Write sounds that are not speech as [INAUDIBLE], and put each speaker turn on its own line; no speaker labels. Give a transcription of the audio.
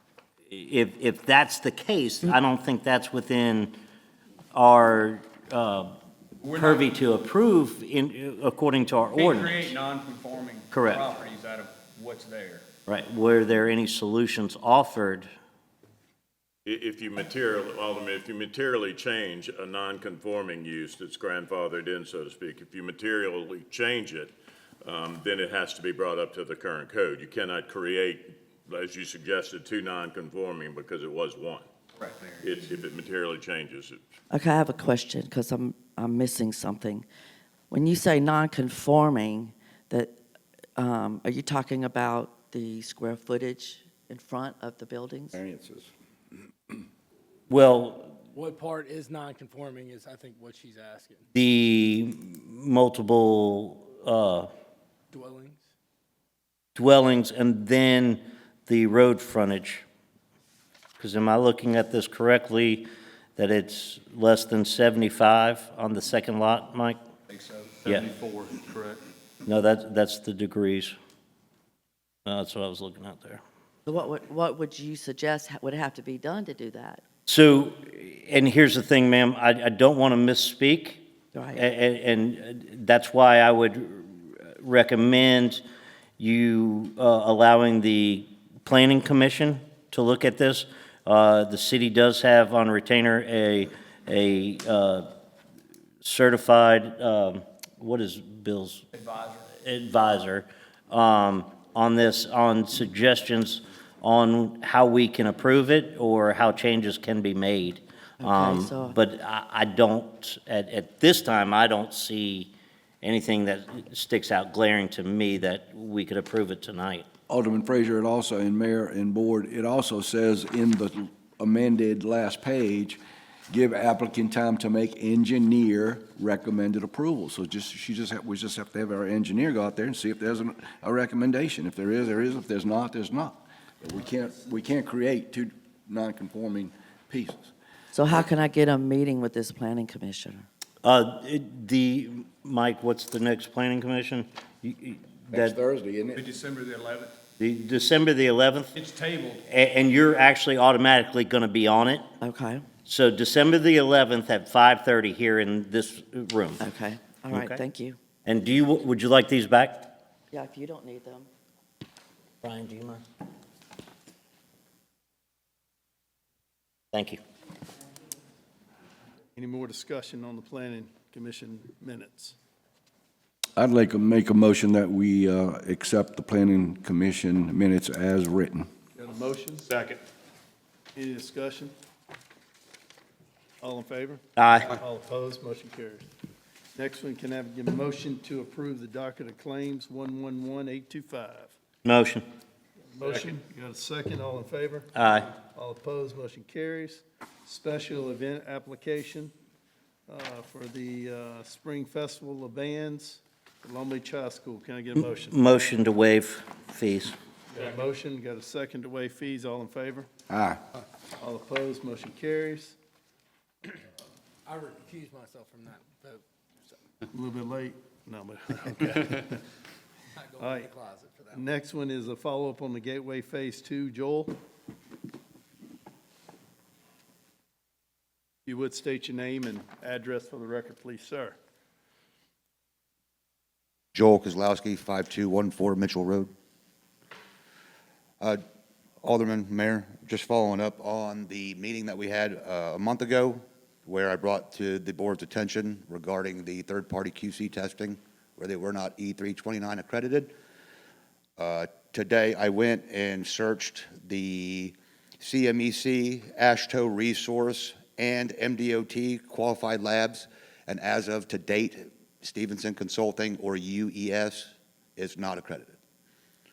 if, if that's the case,
Mm-hmm.
I don't think that's within our uh,
We're not-
purview to approve in, according to our
Can't create
ordinance.
non-conforming
Correct.
properties out of what's there.
Right, were there any solutions offered?
I- If you material, Alderman, if you materially change a non-conforming use that's grandfathered in, so to speak, if you materially change it, um, then it has to be brought up to the current code. You cannot create, as you suggested, two non-conforming because it was one.
Right there.
It- If it materially changes it.
Okay, I have a question because I'm, I'm missing something. When you say non-conforming, that, um, are you talking about the square footage in front of the buildings?
Well,
What part is non-conforming is, I think, what she's asking.
the multiple uh,
Dwellings?
dwellings and then the road frontage? Because am I looking at this correctly, that it's less than 75 on the second lot, Mike?
Think so?
Yeah.
Seventy-four, correct.
No, that's, that's the degrees. No, That's what I was looking at there.
So What would, what would you suggest ha- would have to be done to do that?
So, and here's the thing, ma'am, I, I don't want to misspeak.
Right.
a- a- And that's why I would recommend you uh, allowing the planning commission to look at this. Uh, The city does have on retainer a, a uh, certified, um, what is Bill's? advisor um, on this, on suggestions on how we can approve it or how changes can be made. Um,
so-
But I, I don't, at, at this time, I don't see anything that sticks out glaring to me that we could approve it tonight.
Alderman Frazier, it also, and Mayor and Board, it also says in the amended last page, give applicant time to make engineer recommended approval. So just, she just, ha- we just have to have our engineer go out there and see if there's an- a recommendation. If there is, there is. If there's not, there's not. But we can't, we can't create two non-conforming pieces.
So how can I get a meeting with this planning commissioner?
Uh, it- The, Mike, what's the next planning commission? You- you-
Next
That,
Thursday, isn't it?
December the eleventh.
the December the 11th,
It's tabled.
a- and you're actually automatically going to be on it?
Okay,
So December the 11th at 5:30 here in this room.
okay, all right,
Okay.
thank you.
And do you, would you like these back?
Yeah, if you don't need them.
Brian, do you mind? Thank you.
Any more discussion on the planning commission minutes?
I'd like to make a motion that we uh, accept the planning commission minutes as written.
Got a motion?
Second.
Any discussion? All in favor?
Aye.
All opposed, motion carries. Next one, can I have a motion to approve the docket of claims 111825?
Motion.
Motion, got a second, all in favor?
Aye.
All opposed, motion carries. Special event application uh, for the uh, Spring Festival of Bands, Long Beach High School. Can I get a motion?
Motion to waive fees.
Got a motion, got a second to waive fees, all in favor?
Aye.
All opposed, motion carries.
I recuse myself from that vote.
A little bit late. No, but, [LAUGHS] okay.
Not
All
going in the
right.
closet for that.
Next one is a follow-up on the Gateway Phase Two. Joel? You would state your name and address for the record, please, sir.
Joel Kozlowski, 5214 Mitchell Road. Uh, Alderman, Mayor, just following up on the meeting that we had uh, a month ago where I brought to the board's attention regarding the third-party QC testing where they were not E329 accredited. Uh, Today, I went and searched the E CMEC, ASHTO Resource, and MDOT qualified labs, and as of to date, Stevenson Consulting or UES is not accredited.